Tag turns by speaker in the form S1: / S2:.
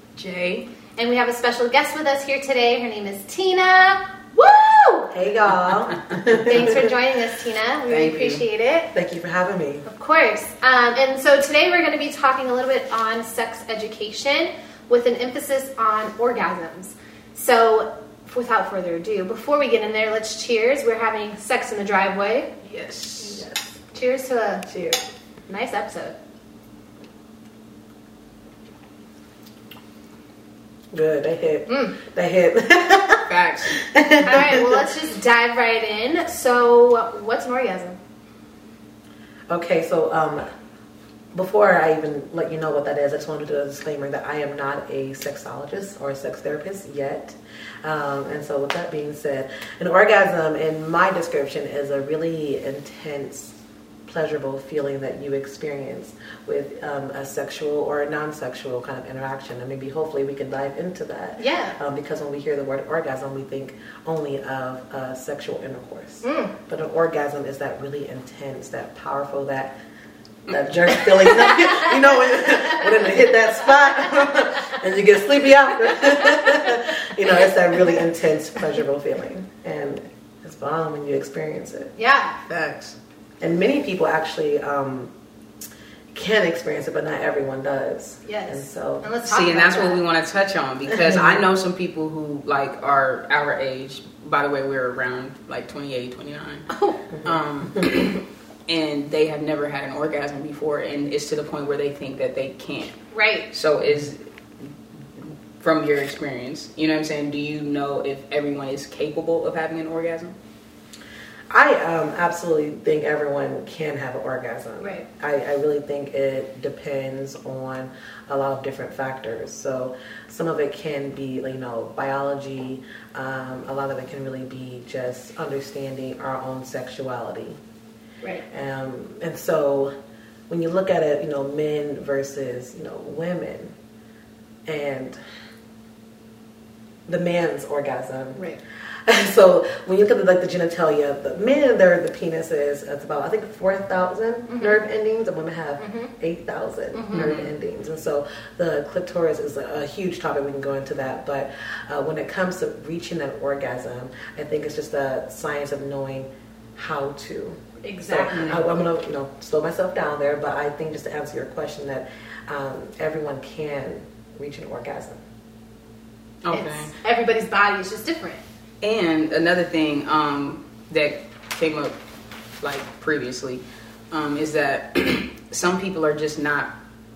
S1: Jay.
S2: and we have a special guest with us here today. Her name is Tina. Woo!
S3: Hey y'all.
S2: Thanks for joining us, Tina. We really
S1: Thank you.
S2: appreciate it.
S3: Thank you for having me.
S2: Of course. Um, and so today we're going to be talking a little bit on sex education with an emphasis on orgasms. So, without further ado, before we get in there, let's cheers. We're having sex in the driveway.
S1: Yes.
S2: Cheers to a
S3: Cheers.
S2: nice episode.
S3: Good. They hit.
S2: Mm.
S3: They hit.
S1: Facts.
S2: All right, well, let's just dive right in. So, what's an orgasm?
S3: Okay, so um, before I even let you know what that is, I just wanted to do a disclaimer that I am not a sexologist or a sex therapist yet. Um, and so, with that being said, an orgasm, in my description, is a really intense, pleasurable feeling that you experience with um, a sexual or a non sexual kind of interaction. And maybe hopefully we can dive into that.
S2: Yeah.
S3: Um, because when we hear the word orgasm, we think only of uh, sexual intercourse. But an orgasm is that really intense, that powerful, that that jerk feeling. you know, when, when it hit that spot and you get sleepy after. you know, it's that really intense, pleasurable feeling, and it's bomb when you experience it.
S2: Yeah.
S1: Facts.
S3: And many people actually um, can experience it, but not everyone does.
S2: Yes.
S3: And so,
S2: And let's talk
S1: See, and
S2: about
S1: that's what
S2: that.
S1: we want to touch on because I know some people who like are our age. By the way, we're around like 28, 29.
S2: Mm-hmm.
S1: Um, and they have never had an orgasm before, and it's to the point where they think that they can't.
S2: Right.
S1: So is from your experience, you know what I'm saying? Do you know if everyone is capable of having an orgasm?
S3: I um, absolutely think everyone can have an orgasm.
S2: Right.
S3: I, I really think it depends on a lot of different factors. So some of it can be, you know, biology. Um, a lot of it can really be just understanding our own sexuality.
S2: Right.
S3: Um, and so when you look at it, you know, men versus, you know, women and the man's orgasm.
S2: Right.
S3: So when you look at the, like the genitalia, the men there the penises. It's about I think four nerve endings, and women have thousand nerve endings. And so the clitoris is a, a huge topic. We can go into that, but uh, when it comes to reaching that orgasm, I think it's just a science of knowing how to.
S2: Exactly.
S3: So I, am gonna you know slow myself down there, but I think just to answer your question that um, everyone can reach an orgasm.
S2: It's- everybody's body is just different.
S1: And another thing um, that came up like previously um, is that some people are just not